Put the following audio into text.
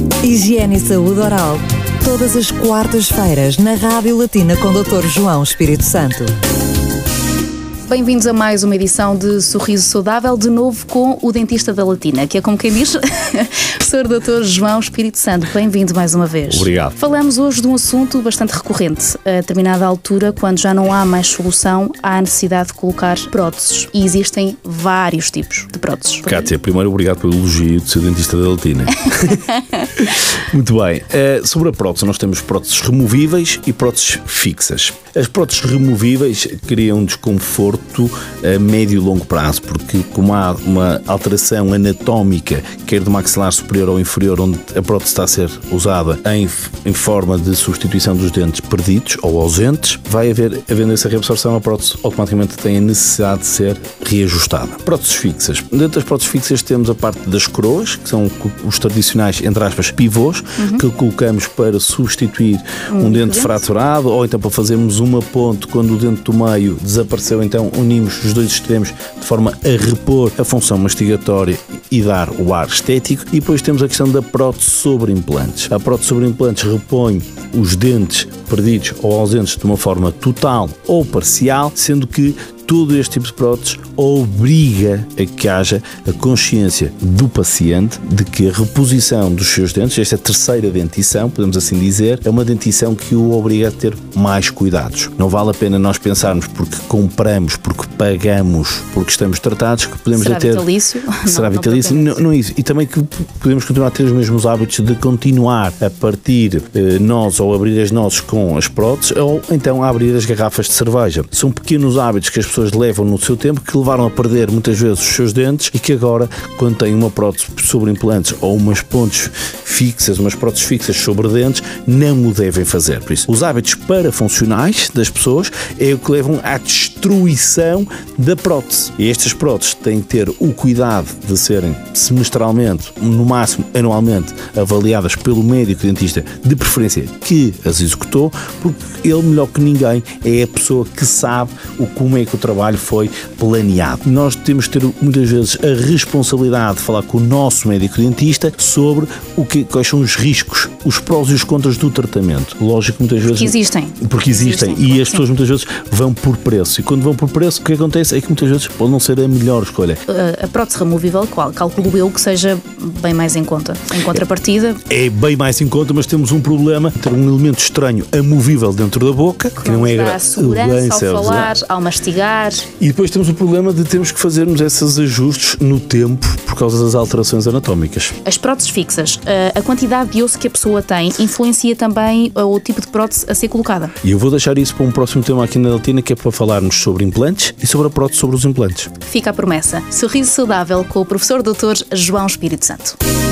Higiene e saúde oral. Todas as quartas-feiras na Rádio Latina com Dr. João Espírito Santo. Bem-vindos a mais uma edição de Sorriso Saudável, de novo com o dentista da Latina, que é como quem diz, Sr. Dr. João Espírito Santo. Bem-vindo mais uma vez. Obrigado. Falamos hoje de um assunto bastante recorrente. A determinada altura, quando já não há mais solução, há a necessidade de colocar próteses. E existem vários tipos de próteses. Cátia, primeiro obrigado pelo elogio de ser dentista da Latina. Muito bem. Uh, sobre a prótese, nós temos próteses removíveis e próteses fixas. As próteses removíveis criam desconforto a médio e longo prazo, porque como há uma alteração anatómica, quer do maxilar superior ou inferior, onde a prótese está a ser usada em, em forma de substituição dos dentes perdidos ou ausentes, vai haver, havendo essa reabsorção, a prótese automaticamente tem a necessidade de ser reajustada. Próteses fixas. Dentro das próteses fixas temos a parte das coroas, que são os tradicionais, entre aspas, pivôs, uhum. que colocamos para substituir um, um dente fraturado ou então para fazermos uma ponte quando o dente do meio desapareceu, então unimos os dois extremos de forma a repor a função mastigatória e dar o ar estético. E depois temos a questão da prótese sobre implantes. A prótese sobre implantes repõe os dentes perdidos ou ausentes de uma forma total ou parcial, sendo que todo este tipo de próteses obriga a que haja a consciência do paciente de que a reposição dos seus dentes, esta terceira dentição, podemos assim dizer, é uma dentição que o obriga a ter mais cuidados. Não vale a pena nós pensarmos porque compramos, porque pagamos, porque estamos tratados, que podemos será ter. Vitalício? Será não, vitalício? Não, não, é isso. E também que podemos continuar a ter os mesmos hábitos de continuar a partir eh, nós ou abrir as nozes com as próteses ou então a abrir as garrafas de cerveja. São pequenos hábitos que as pessoas levam no seu tempo que levaram a perder muitas vezes os seus dentes e que agora, quando têm uma prótese sobre implantes ou umas pontes fixas, umas próteses fixas sobre dentes, não o devem fazer. Por isso, os hábitos parafuncionais das pessoas é o que levam à destruição da prótese. E estas próteses têm que ter o cuidado de serem semestralmente, no máximo anualmente, avaliadas pelo médico dentista, de preferência que as executou, porque ele, melhor que ninguém, é a pessoa que sabe o como é que o trabalho foi planeado. Nós temos que ter muitas vezes a responsabilidade de falar com o nosso médico dentista sobre o que, quais são os riscos, os prós e os contras do tratamento. Lógico que muitas vezes. Porque existem. Porque existem. existem e as pessoas muitas vezes vão por preço. E quando vão por preço, o que acontece é que muitas vezes pode não ser a melhor escolha. A prótese removível, qual? Calculo eu que seja bem mais em conta. Em contrapartida. É bem mais em conta, mas temos um problema: ter um elemento estranho amovível dentro da boca, que, que não é a segurança ao falar, ao mastigar. E depois temos o problema de termos que fazermos esses ajustes no tempo por causa das alterações anatómicas. As próteses fixas, eh, a quantidade de osso que a pessoa tem influencia também o tipo de prótese a ser colocada. E eu vou deixar isso para um próximo tema aqui na Latina, que é para falarmos sobre implantes e sobre a prótese sobre os implantes. Fica a promessa. Sorriso saudável com o professor Dr. João Espírito Santo.